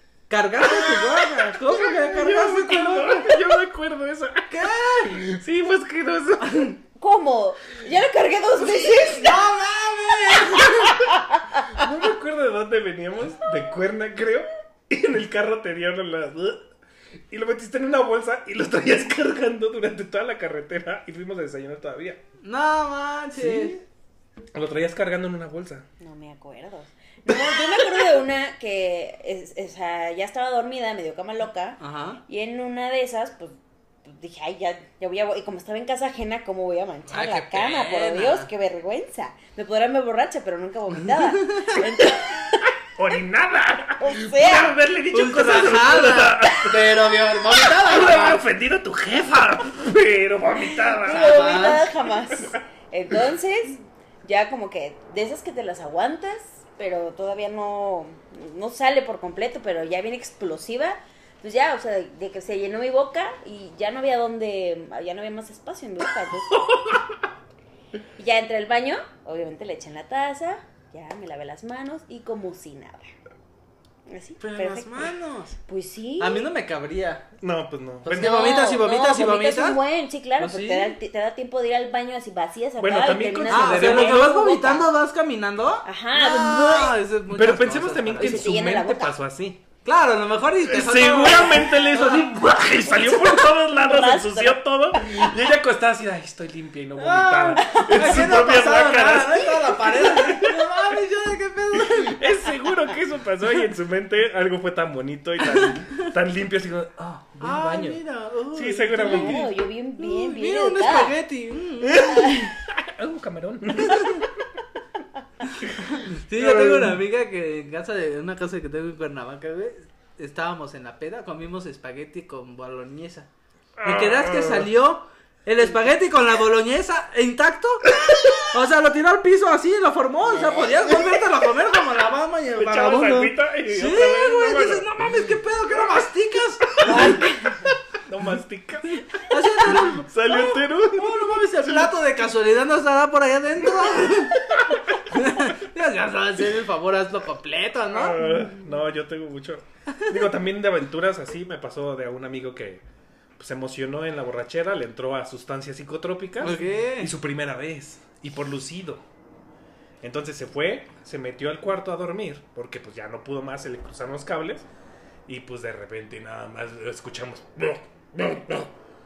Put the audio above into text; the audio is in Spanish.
Cargaste tu guaca. ¿Cómo que cargaste tu guaca? Yo me acuerdo eso. ¿Qué? Sí, pues fue asqueroso. ¿Cómo? ¿Ya la cargué dos veces? ¡No mames! No me acuerdo de dónde veníamos, de cuerna creo, y en el carro te dieron las... Y lo metiste en una bolsa y lo traías cargando durante toda la carretera y fuimos a desayunar todavía. No manches. Lo traías cargando en una bolsa. No me acuerdo. No, yo me acuerdo de una que es- o sea, ya estaba dormida, me dio cama loca. Ajá. Y en una de esas, pues pues, dije, ay, ya, ya voy a. Y como estaba en casa ajena, ¿cómo voy a manchar Ay, la Ah, qué cama? Por pena. Dios, qué vergüenza. Me podrán ver borracha, pero nunca vomitada. Entonces, ¡Orinada! o Por sea, pues, haberle dicho cosas Ultrajada. Pero bien, vomitada. Pude haber ofendido a tu jefa, pero vomitada. digo, vomitada jamás. Entonces, ya como que de esas que te las aguantas, pero todavía no, no sale por completo, pero ya bien explosiva. Pues ya, o sea, de, de que se llenó mi boca y ya no había donde, ya no había más espacio en mi boca. pues. Y ya entré al baño, obviamente le eché en la taza, ya me lavé las manos y como si nada. Así, Pero en las perfecto. manos. Pues sí. A mí no me cabría. No, pues no. Pues Bueno, te vomitas y vomitas y vomitas. un buen, sí, claro, Pues porque sí. te, da, te da tiempo de ir al baño así vacías. Bueno, acá, y también terminas Ah, o sea, en- lo que consideremos- vas vomitando vas caminando. Ah, Ajá. eso es muchas Pero pensemos cosas también para que pues, se en te su llena la mente boca. pasó así. Claro, a lo mejor y te salta- Seguramente le hizo Ah. así y salió por todos lados, se Rastro. ensució todo. Y ella acostada así, ay, estoy limpia y no vomitaba. Ah, en aquí su no ha propia pasado nada, guácara. ¿no? Toda la pared. No mames, ya, qué pedo. Es seguro que eso pasó y en su mente algo fue tan bonito y tan, tan limpio, así como, ah, voy al Ah, baño. mira, uy. Sí, seguramente. Claro, yo bien, bien, Uy, bien. Mira, un educada. espagueti. mm. Ah, un camarón. Sí, yo tengo una amiga que en casa de una casa que tengo en Cuernavaca, güey, estábamos en la peda, comimos espagueti con boloñesa. Ah. ¿Y creerás que salió el espagueti con la boloñesa intacto? O sea, lo tiró al piso así, lo formó, o sea, podías volvértelo a comer como la mamá y Le el echabas vagabundo. agüita y Sí, otra vez, güey, vámonos. dices, no mames, qué pedo, que no masticas. No mastica. Así era, Salió entero. no, no mames, el plato de casualidad no estará por allá adentro. ya, ya sabes, en el favor, hazlo completo, ¿no? Ah, no, yo tengo mucho. Digo, también de aventuras así me pasó de a un amigo que pues, se emocionó en la borrachera, le entró a sustancias psicotrópicas Ok. y su primera vez y por lucido. Entonces se fue, se metió al cuarto a dormir porque pues ya no pudo más, se le cruzaron los cables y pues de repente nada más escuchamos no, no, no.